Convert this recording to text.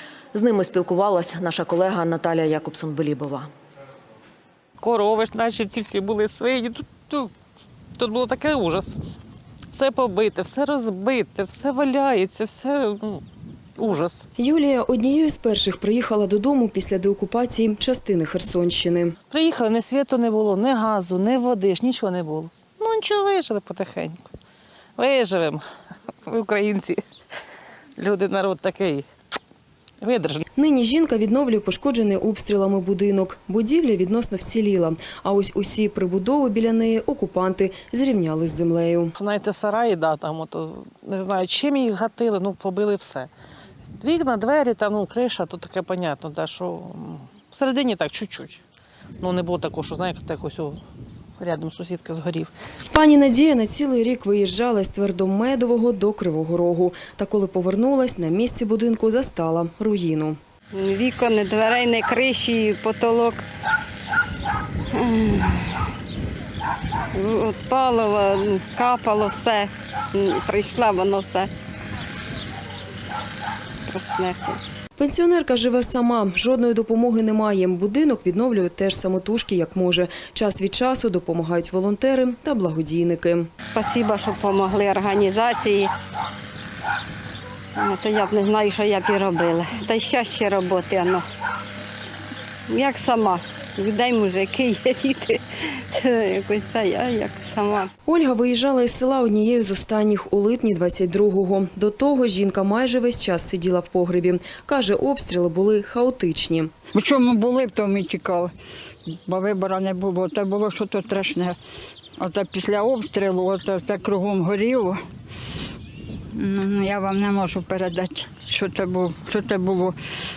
З ними спілкувалась наша колега Наталія Якобсон-Белібова. Корови ж наші ці всі були свині. Тут, тут, було такий ужас. Все побите, все розбите, все валяється, все ну, ужас. Юлія однією з перших приїхала додому після деокупації частини Херсонщини. Приїхали, ні світу не було, ні газу, ні води, ж нічого не було. Ну нічого, вижили потихеньку. Виживемо. Українці. Люди, народ такий. Видержаний. Нині жінка відновлює пошкоджений обстрілами будинок. Будівля відносно вціліла. А ось усі прибудови біля неї окупанти зрівняли з землею. Знаєте, сараї, да, там, ото, не знаю, чим їх гатили, ну, побили все. Вікна, двері, там, ну, криша, то таке понятно, да, що всередині так, чуть-чуть. Ну, не було такого, що, знаєте, так ось о, рядом сусідка згорів. Пані Надія на цілий рік виїжджала з Твердомедового до Кривого Рогу. Та коли повернулась, на місці будинку застала руїну. Вікон, дверей, ні криші, потолок. От паливо, капало все. Прийшла воно все. Проснеться. Пенсіонерка живе сама, жодної допомоги немає. Будинок відновлюють теж самотужки, як може. Час від часу допомагають волонтери та благодійники. Спасибо, що допомогли організації. То я б не знаю, що я б і робила. Та й ще роботи, ну. Як сама. Людей мужики є діти. Якось це я як сама. Ольга виїжджала із села однією з останніх у липні 22-го. До того жінка майже весь час сиділа в погребі. Каже, обстріли були хаотичні. У чому були, в тому і тікали. Бо вибору не було. Це було щось страшне. Оце після обстрілу, оце все кругом горіло. Ну, Я вам не можу передати, що це було. Що це було.